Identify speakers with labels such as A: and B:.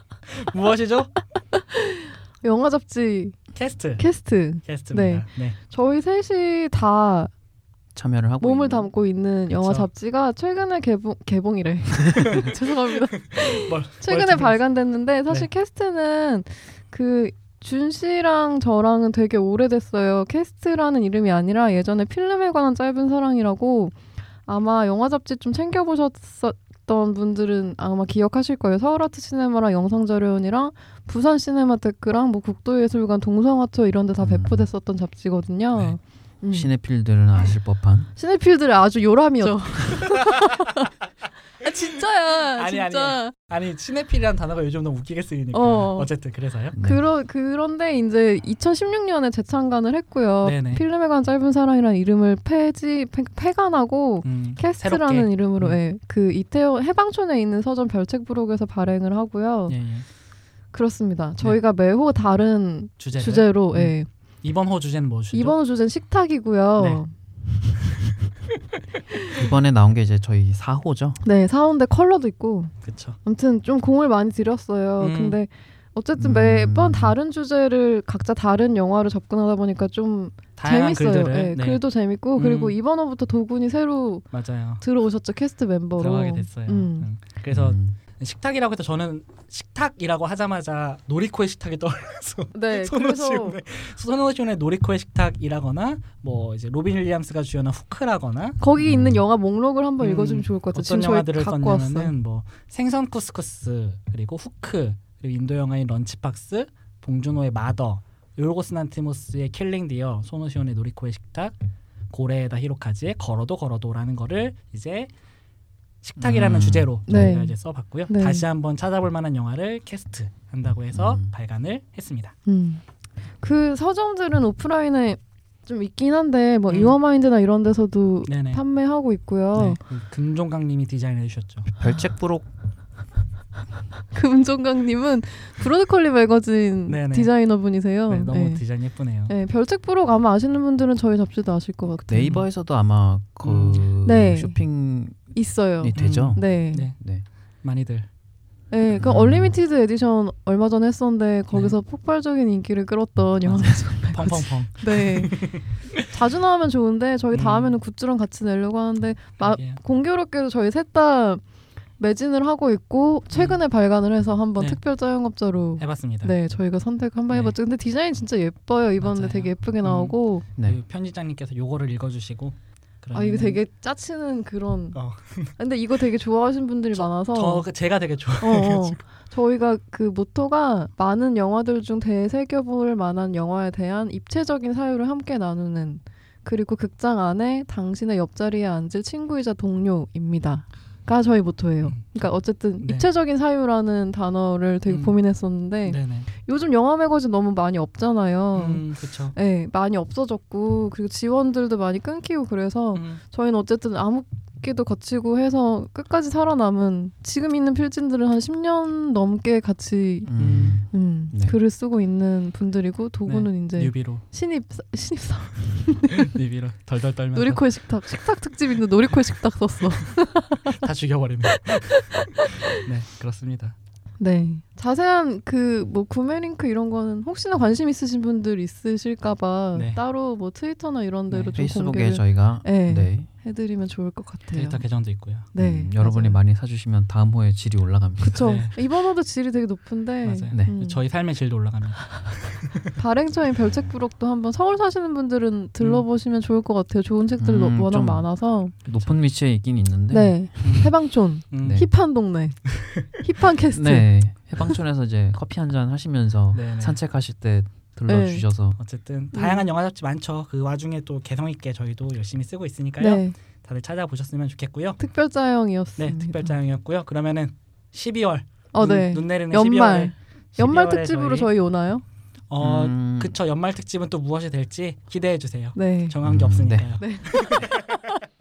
A: 무엇이죠?
B: 영화 잡지
A: 캐스트
B: 캐스트.
A: 캐스트입니다. 네.
B: 저희 셋이 다
C: 참여를 하고
B: 몸을
C: 있는.
B: 담고 있는 영화
A: 그쵸.
B: 잡지가 최근에 개봉 개봉이래. 죄송합니다.
A: 뭘-
B: 최근에
A: 뭘 지금-
B: 발간됐는데 사실
C: 네.
B: 캐스트는 그 준 씨랑 저랑은 되게 오래됐어요. 캐스트라는 이름이 아니라 예전에 필름에 관한 짧은 사랑이라고 아마 영화 잡지 좀 챙겨 보셨었던 분들은 아마 기억하실 거예요. 서울아트 시네마랑 영상자료원이랑 부산 시네마테크랑 뭐 국도예술관 동성아트 이런 데 다
C: 음.
B: 배포됐었던 잡지거든요.
C: 네.
B: 음.
C: 시네필드는 아실 법한.
B: 시네필드를 아주 요람이었죠. 아 진짜야,
A: 아니,
B: 진짜.
A: 아니 시네필이라는 단어가 요즘 너무 웃기게 쓰이니까
B: 어.
A: 어. 쨌든 그래서요.
C: 네.
B: 그러 그런데 이제 2016년에 재창간을 했고요.
A: 네네.
B: 필름에 관한 짧은 사랑이라는 이름을 폐지 폐, 폐간하고
A: 음,
B: 캐스트라는
A: 새롭게.
B: 이름으로
A: 음.
B: 예, 그 이태원 해방촌에 있는 서점 별책 부록에서 발행을 하고요.
A: 예, 네. 예.
B: 그렇습니다. 저희가 매호 다른
A: 주제를
B: 주제로 예.
A: 이번 호 음, 주제는 뭐죠?
B: 이번 주 주제는
A: 네.
B: 식탁이고요.
C: 이번에 나온 게 이제 저희 4호죠.
B: 네, 사운드 컬러도 있고
A: 그렇죠.
B: 아무튼 좀 공을 많이 들였어요.
A: 음.
B: 근데 어쨌든
C: 음.
B: 매번 다른 주제를 각자 다른 영화로 접근하다 보니까 좀
A: 다양한
B: 재밌어요.
A: 글들을
B: 예,
A: 네,
B: 글도 재밌고
A: 음.
B: 그리고 이번 호부터 도군이 새로
A: 맞아요.
B: 들어오셨죠 캐스트 멤버로.
A: 들어가게 됐어요.
B: 음.
A: 음. 그래서
C: 음.
A: 식탁이라고 해서 저는 식탁이라고 하자마자 노리코의 식탁이 떠올라서
B: 네, 그래서
A: 손오시온의 손오시온의 노리코의 식탁이라거나 뭐 이제 로빈 윌리엄스가 주연한 후크라거나
B: 거기 있는 영화 목록을 한번
A: 음.
B: 읽어주면 좋을 것 같아요.
A: 어떤
B: 지금 저희
A: 영화들을
B: 갖고 왔어.
A: 썼냐면은 뭐 생선 쿠스쿠스 그리고 후크 그리고 인도 영화인 런치박스 봉준호의 마더 요르고스 난티모스의 킬링 디어 손오시온의 노리코의 식탁 고래에다 히로카즈의 걸어도 걸어도라는 거를 이제 식탁이라는
C: 음.
A: 주제로
B: 네.
A: 저희가 이제 써봤고요.
B: 네.
A: 다시 한번 찾아볼 만한 영화를 캐스트 한다고 해서
C: 음.
A: 발간을 했습니다.
B: 음. 그 서점들은 오프라인에 좀 있긴 한데 뭐
A: 음.
B: 유어마인드나 이런 데서도
A: 네네.
B: 판매하고 있고요.
A: 네. 그 금종강님이 디자인해 주셨죠.
C: 별책 부록
B: 음. 금종강님은 그 브로드컬리 매거진
A: 네네.
B: 디자이너분이세요.
A: 네, 너무
B: 네.
A: 디자인 예쁘네요.
B: 네, 별책 부록 아마 아시는 분들은 저희 잡지도 아실 것 같아요.
C: 네이버에서도 아마 그
A: 음.
B: 네.
C: 쇼핑이
B: 있어요.
C: 되죠.
B: 네.
A: 네.
B: 네.
C: 네.
A: 많이들
B: 그
C: 음.
B: 얼리미티드 에디션 얼마 전에 했었는데 거기서 폭발적인 인기를 끌었던 영화.
A: 네. 펑펑펑.
B: 네. 자주 나오면 좋은데 저희
A: 음.
B: 다음에는 굿즈랑 같이 내려고 하는데 마,
A: 그러게요.
B: 공교롭게도 저희 셋 다 매진을 하고 있고 최근에 발간을 해서 한번
A: 음. 네.
B: 특별 자영업자로
A: 해봤습니다.
B: 네, 저희가 선택 한번
A: 네.
B: 해봤죠. 근데 디자인 진짜 예뻐요. 이번에
A: 맞아요.
B: 되게 예쁘게 나오고
C: 네.
A: 그 편집장님께서 요거를 읽어주시고
B: 아
A: 그러면은
B: 이거 되게 짜치는 그런.
A: 음.
B: 아,
A: 어.
B: 근데 이거 되게 좋아하신 분들이 많아서.
A: 저그 제가 되게 좋아.
B: 어, 어. 저희가 그 모토가 많은 영화들 중 되새겨볼 만한 영화에 대한 입체적인 사유를 함께 나누는 그리고 극장 안에 당신의 옆자리에 앉을 친구이자 동료입니다.가 저희 모토예요.
A: 음.
B: 그러니까 어쨌든
A: 네.
B: 입체적인 사유라는 단어를 되게
A: 음.
B: 고민했었는데
A: 네네.
B: 요즘 영화 매거진 너무 많이 없잖아요.
A: 음 그렇죠.
B: 네, 많이 없어졌고 그리고 지원들도 많이 끊기고 그래서
A: 음,
B: 저희는 어쨌든 암흑기도 거치고 해서 끝까지 살아남은 지금 있는 필진들은 한 10년 넘게 같이
C: 음.
B: 음,
C: 네.
B: 글을 쓰고 있는 분들이고 도구는 이제
A: 뉴비로
B: 신입 신입 사
A: 뉴비로 덜덜
C: 음.
A: 떨면서
B: 놀이코의 식탁 식탁 특집인데 놀이코의 식탁 썼어.
A: 다 죽여버립니다. 네 그렇습니다.
B: 네. 자세한 그 뭐 구매 링크 이런 거는 혹시나 관심 있으신 분들 있으실까봐
A: 네.
B: 따로 뭐 트위터나 이런
A: 네,
B: 데로 좀
C: 페이스북에
B: 공개를
C: 저희가
B: 네.
C: 네.
B: 해드리면 좋을 것 같아요.
A: 데이터 계정도 있고요.
B: 네.
C: 음, 여러분이
B: 맞아요.
C: 많이 사주시면 다음 호에 질이 올라갑니다.
B: 그쵸.
A: 네.
B: 이번 호도 질이 되게 높은데
A: 맞아요.
C: 네.
B: 음.
A: 저희 삶의 질도 올라갑니다.
B: 발행처인 별책부록도 한번 서울 사시는
A: 음.
B: 분들은 들러보시면 좋을 것 같아요. 좋은 책들
C: 음,
B: 음, 워낙
C: 좀-
B: 많아서.
C: 높은 위치에 있긴 있는데.
B: 네. 해방촌,
A: 음,
C: 네.
B: 힙한 동네, 힙한 캐스트.
C: 네. 해방촌에서 이제 커피 한 잔 하시면서
A: 네네.
C: 산책하실 때 들러 주셔서
B: 음.
A: 어쨌든 다양한 영화 잡지 많죠. 그 와중에 또 개성 있게 저희도 열심히 쓰고 있으니까요.
B: 네.
A: 다들 찾아보셨으면 좋겠고요.
B: 특별자형이었습니다.
A: 네 특별자영이었고요. 그러면은 12월
B: 음, 어,
A: 눈,
B: 네.
A: 눈 내리는
B: 연말.
A: 12월에
B: 연말 특집으로 저희, 오나요?
A: 어
C: 음,
A: 그쵸 연말 특집은 또 무엇이 될지 기대해 주세요.
B: 네.
A: 정한 게
C: 음,
A: 없으니까요.
B: 네.